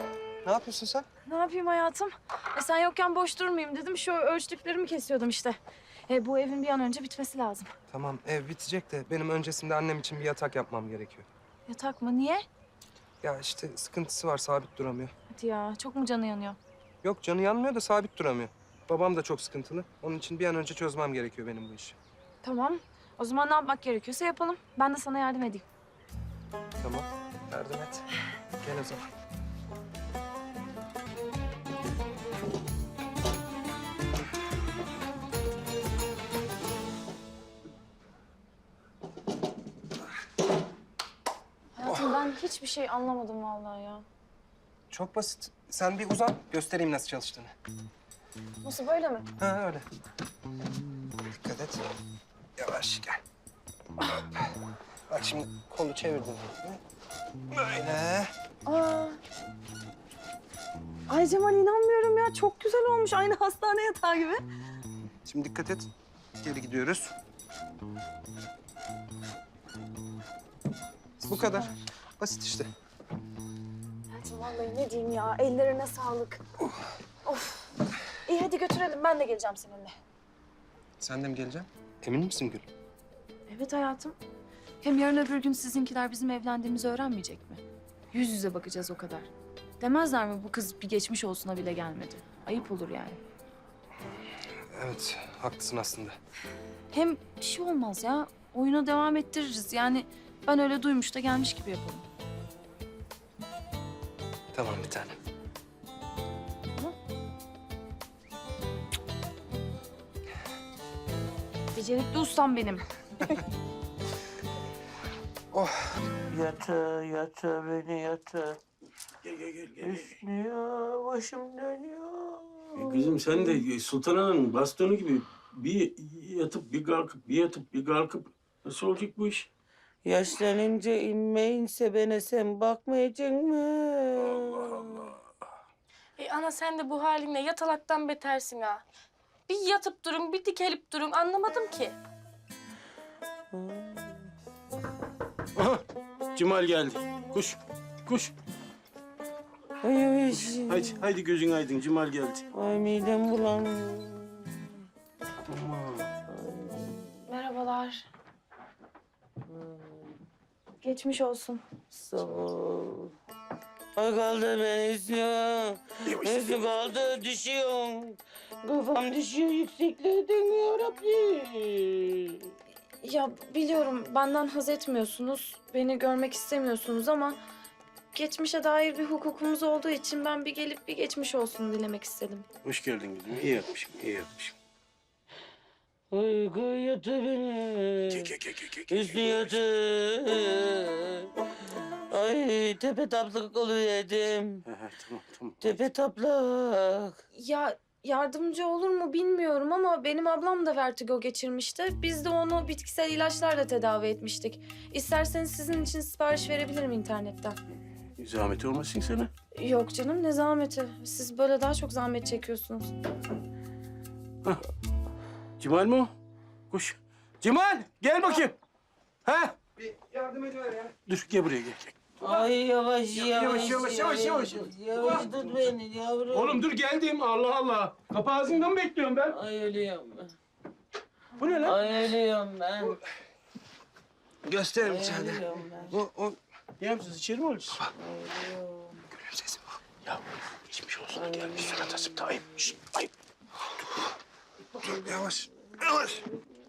Ne yapıyorsun sen? Ne yapayım hayatım? E sen yokken boş durmayayım dedim. Şu ölçtüklerimi kesiyordum işte. E, bu evin bir an önce bitmesi lazım. Tamam ev bitecek de benim öncesinde annem için bir yatak yapmam gerekiyor. Yatak mı? Niye? Ya işte sıkıntısı var sabit duramıyor. Hadi ya çok mu canı yanıyor? Yok canı yanmıyor da sabit duramıyor. Babam da çok sıkıntılı. Onun için bir an önce çözmem gerekiyor benim bu işi. Tamam. O zaman ne yapmak gerekiyorsa yapalım. Ben de sana yardım edeyim. Tamam yardım et. Gel o zaman. Hiçbir şey anlamadım vallahi ya. Çok basit. Sen bir uzan göstereyim nasıl çalıştığını. Nasıl böyle mi? Ha öyle. Dikkat et. Yavaş gel. Bak şimdi kolu çevirdim. Böyle. Aa. Ay Cemal inanmıyorum ya. Çok güzel olmuş. Aynı hastane yatağı gibi. Şimdi dikkat et. Geri gidiyoruz. Bu kadar. Basit işte. Hayatım vallahi ne diyeyim ya. Ellerine sağlık. of. İyi hadi götürelim. Ben de geleceğim seninle. Sen de mi geleceksin? Emin misin Gül? Evet hayatım. Hem yarın öbür gün sizinkiler bizim evlendiğimizi öğrenmeyecek mi? Yüz yüze bakacağız o kadar. Demezler mi bu kız bir geçmiş olsuna bile gelmedi? Ayıp olur yani. Evet, haklısın aslında. Hem bir şey olmaz ya. Oyuna devam ettiririz. Yani ben öyle duymuş da gelmiş gibi yapalım. Tamam bir tane. Becerikli ustam benim. Yatı, yatı, beni yatı. Gel, gel, gel, gel. Üstünüyor, başım dönüyor. E Kızım sen de Sultan Hanım'ın bastonu gibi bir yatıp bir kalkıp bir yatıp bir kalkıp nasıl olacak bu iş? Yaşlanınca inmeyinse bana sen bakmayacak mı? Allah Allah. E ana sen de bu halinle yatalaktan betersin ha. Bir yatıp durun, bir dikelip durun anlamadım ki. Aha Cemal geldi. Kuş, kuş. Ay, ay, Haydi, haydi gözün aydın Cemal geldi. ay midem bulanıyor. Merhabalar. Geçmiş olsun. Sağ ol. Ay kaldı beni istiyor. Nesi kaldı düşüyorum. Kafam düşüyor yükseklerden yarabbim. Ya biliyorum benden haz etmiyorsunuz. Beni görmek istemiyorsunuz ama... Geçmişe dair bir hukukumuz olduğu için ben bir gelip bir geçmiş olsun dilemek istedim. Hoş geldin kızım. İyi yapmışım, iyi yapmışım. Uyku yatı beni. Gel, gel, gel, gel, gel. Üstü yatı. Ay tepe taplak ha, tamam, tamam. Tepe taplak. Ya yardımcı olur mu bilmiyorum ama benim ablam da vertigo geçirmişti. Biz de onu bitkisel ilaçlarla tedavi etmiştik. İsterseniz sizin için sipariş verebilirim internetten. Zahmet olmasın sana. Yok canım ne zahmeti. Siz böyle daha çok zahmet çekiyorsunuz. Cemal mi o? Kuş. Cemal, gel bakayım. Ha? Bir yardım ediver ya. Dur, gel buraya gel. gel. Ay yavaş yavaş, yavaş. yavaş, yavaş, yavaş. Yavaş tut beni yavrum. Oğlum dur geldim. Allah Allah. Kapı ağzında mı bekliyorum ben? Ay ölüyorum ben. Bu ne lan? Ay ölüyorum ben. Gösteririm Ay içeride. ben. O, Ya siz içeri mi olacağız? Ölüyorum. gülün sesi bu. Ya geçmiş olsun gelmiş surat asıp da ayıp. Şişt, ayıp. Dur yavaş. Yavaş.